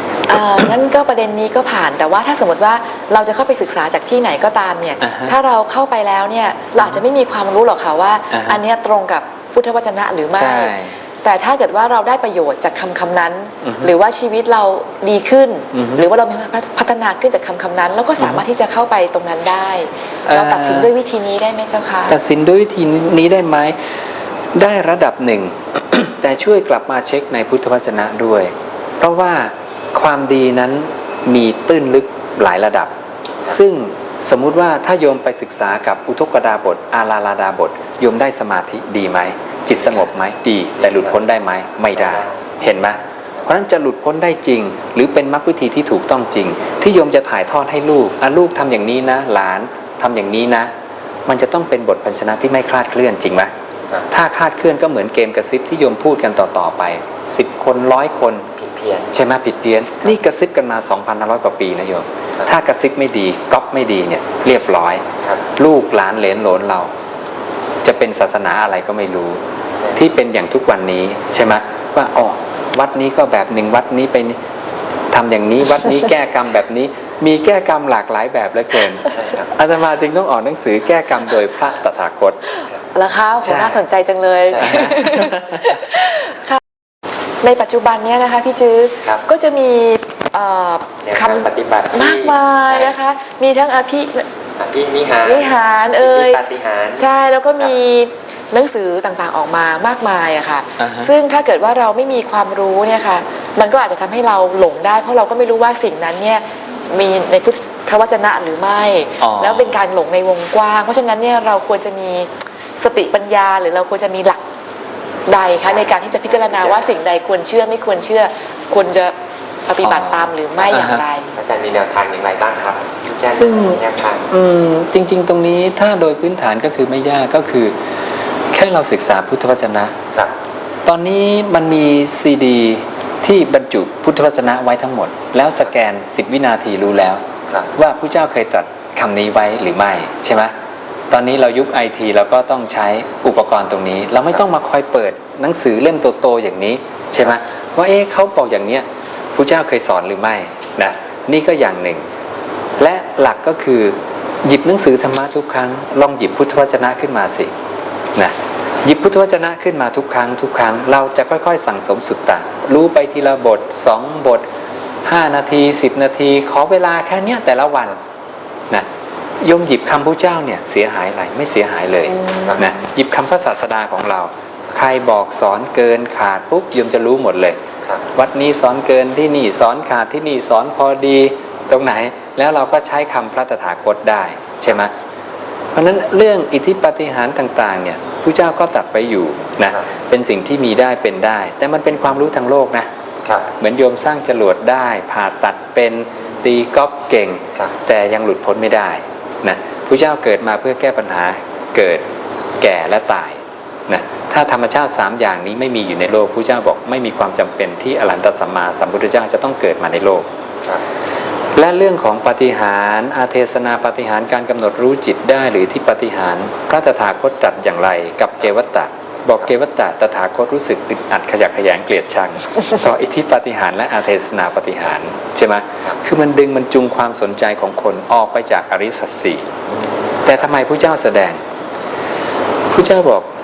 เอ่องั้นก็ประเด็นนี้ก็ผ่านแต่ว่าถ้าสมมติว่าเราจะเข้าไปศึกษาจากที่ไหนก็ตามเนี่ยอ่าฮะถ้าเราเข้าไปแล้วเนี่ยเราอาจจะไม่มีความรู้หรอกค่ะว่าอ่าฮะอันเนี้ยตรงกับพุทธวจนะหรือไม่ใช่ แต่ถ้าเกิดว่าเราได้ประโยชน์จากคำคำนั้นอือฮึหรือว่าชีวิตเราดีขึ้นอือฮึหรือว่าเราพัฒนาขึ้นจากคำคำนั้นเราก็สามารถที่จะเข้าไปตรงนั้นได้เอ่อเราตัดสินด้วยวิธีนี้ได้ไหมเจ้าคะตัดสินด้วยวิธีนี้ได้ไหมได้ระดับหนึ่ง แต่ช่วยกลับมาเช็คในพุทธวจนะด้วย เพราะว่าความดีนั้นมีตื้นลึกหลายระดับ ซึ่งสมมุติว่าถ้าโยมไปศึกษากับอุทกดาบท อาลาลาดาบทโยมได้สมาธิดีไหม จิตสงบไหมดี แต่หลุดพ้นได้ไหมไม่ได้ เห็นไหมเพราะฉะนั้นจะหลุดพ้นได้จริง หรือเป็นมรรควิธีที่ถูกต้องจริง ที่โยมจะถ่ายทอดให้ลูกอะลูกทำอย่างนี้นะ หลานทำอย่างนี้นะ มันจะต้องเป็นบทพันชนะที่ไม่คลาดเคลื่อนจริงไหมครับถ้าคลาดเคลื่อนก็เหมือนเกมกระซิบที่โยมพูดกันต่อๆไป 10 คนร้อยคนผิดเพี้ยนใช่ไหมผิดเพี้ยน นี่กระซิบกันมา2,500 กว่าปีนะโยมครับถ้ากระซิบไม่ดีก๊อปไม่ดีเนี่ยเรียบร้อยครับลูกหลานเหลนโหลนเรา จะเป็นศาสนาอะไรก็ไม่รู้ใช่ ที่เป็นอย่างทุกวันนี้ใช่ไหมว่าอ๋อวัดนี้ก็แบบหนึ่งวัดนี้ไปทำอย่างนี้วัดนี้แก้กรรมแบบนี้ มีแก้กรรมหลากหลายแบบเหลือเกินใช่ครับอาตมาจึงต้องออกหนังสือแก้กรรมโดยพระตถาคตแล้วคะโหใช่น่าสนใจจังเลยใช่ค่ะในปัจจุบันเนี้ยนะคะพี่จื้อครับก็จะมีเอ่อแนวคทางปฏิบัติที่ำมากมายนะคะ มีทั้งอภิอภินิหารนิหารเอ่ยปาฏิหารย์ใช่แล้วก็มี หนังสือต่างๆออกมามากมายอะค่ะ อ่าฮะ ซึ่งถ้าเกิดว่าเราไม่มีความรู้เนี่ยค่ะ มันก็อาจจะทำให้เราหลงได้ เพราะเราก็ไม่รู้ว่าสิ่งนั้นเนี่ยมีในพุทธพระวจนะหรือไม่ อ๋อ แล้วเป็นการหลงในวงกว้าง เพราะฉะนั้นเนี่ยเราควรจะมีสติปัญญาหรือเราควรจะมีหลักใดคะในการที่จะพิจารณาว่าสิ่งใดควรเชื่อไม่ควรเชื่อ ควรจะปฏิบัติตามหรือไม่อย่างไร อาจารย์มีแนวทางอย่างไรบ้างครับอาจารย์ซึ่งมีแนวทาง อืมจริงๆ ตรงนี้ถ้าโดยพื้นฐานก็คือไม่ยากก็คือ แค่เราศึกษาพุทธวจนะ ครับตอนนี้มันมีซีดีที่บรรจุพุทธวจนะไว้ทั้งหมด แล้วสแกน 10 วินาทีรู้แล้ว ครับว่าผู้เจ้าเคยตรัสคำนี้ไว้หรือไม่ใช่ไหมตอนนี้เรายุคไอทีเราก็ต้องใช้อุปกรณ์ตรงนี้ เราไม่ต้องมาคอยเปิดหนังสือเล่มโตๆอย่างนี้ใช่ไหมว่าเอ๊ะเขาบอกอย่างเนี้ยผู้เจ้าเคยสอนหรือไม่นะนี่ก็อย่างหนึ่ง และหลักก็คือหยิบหนังสือธรรมะทุกครั้ง ลองหยิบพุทธวจนะขึ้นมาสินะ หยิบพุทธวจนะขึ้นมาทุกครั้งทุกครั้ง เราจะค่อยๆ สั่งสมสุตตะ รู้ไปทีละบทสองบท5นาที10นาที ขอเวลาแค่เนี้ยแต่ละวันนะโยมหยิบคำพระเจ้าเนี่ยเสียหายอะไรไม่เสียหายเลยอืมนะหยิบคำพระศาสดาของเรา ใครบอกสอนเกินขาดปุ๊บโยมจะรู้หมดเลยครับวัดนี้สอนเกินที่นี่สอนขาดที่นี่สอนพอดีตรงไหนแล้วเราก็ใช้คำพระตถาคตได้ใช่ไหมเพราะฉะนั้นเรื่องอิทธิปาฏิหารย์ต่างๆเนี่ย ผู้เจ้าก็ตรัดไปอยู่นะครับเป็นสิ่งที่มีได้เป็นได้ แต่มันเป็นความรู้ทางโลกนะครับเหมือนโยมสร้างจรวดได้ผ่าตัดเป็นตีกอล์ฟเก่งครับแต่ยังหลุดพ้นไม่ได้นะผู้เจ้าเกิดมาเพื่อแก้ปัญหาเกิดแก่และตายนะถ้าธรรมชาติ 3 อย่างนี้ไม่มีอยู่ในโลกผู้เจ้าบอกไม่มีความจำเป็นที่อรหันตสัมมาสัมพุทธเจ้าจะต้องเกิดมาในโลกครับ และเรื่องของปฏิหารอาเทศนาปฏิหารการกำหนดรู้จิตได้หรือที่ปฏิหารพระตถาคตตรัสอย่างไรกับเจวัตตะบอกเกวัตตะตถาคตรู้สึกอึดอัดขยักขยงเกลียดชังต่ออิทธิปฏิหารและอาเทศนาปฏิหารใช่ไหมคือมันดึงมันจูงความสนใจของคนออกไปจากอริสัตสีแต่ทำไมพระเจ้าแสดงพระเจ้าบอก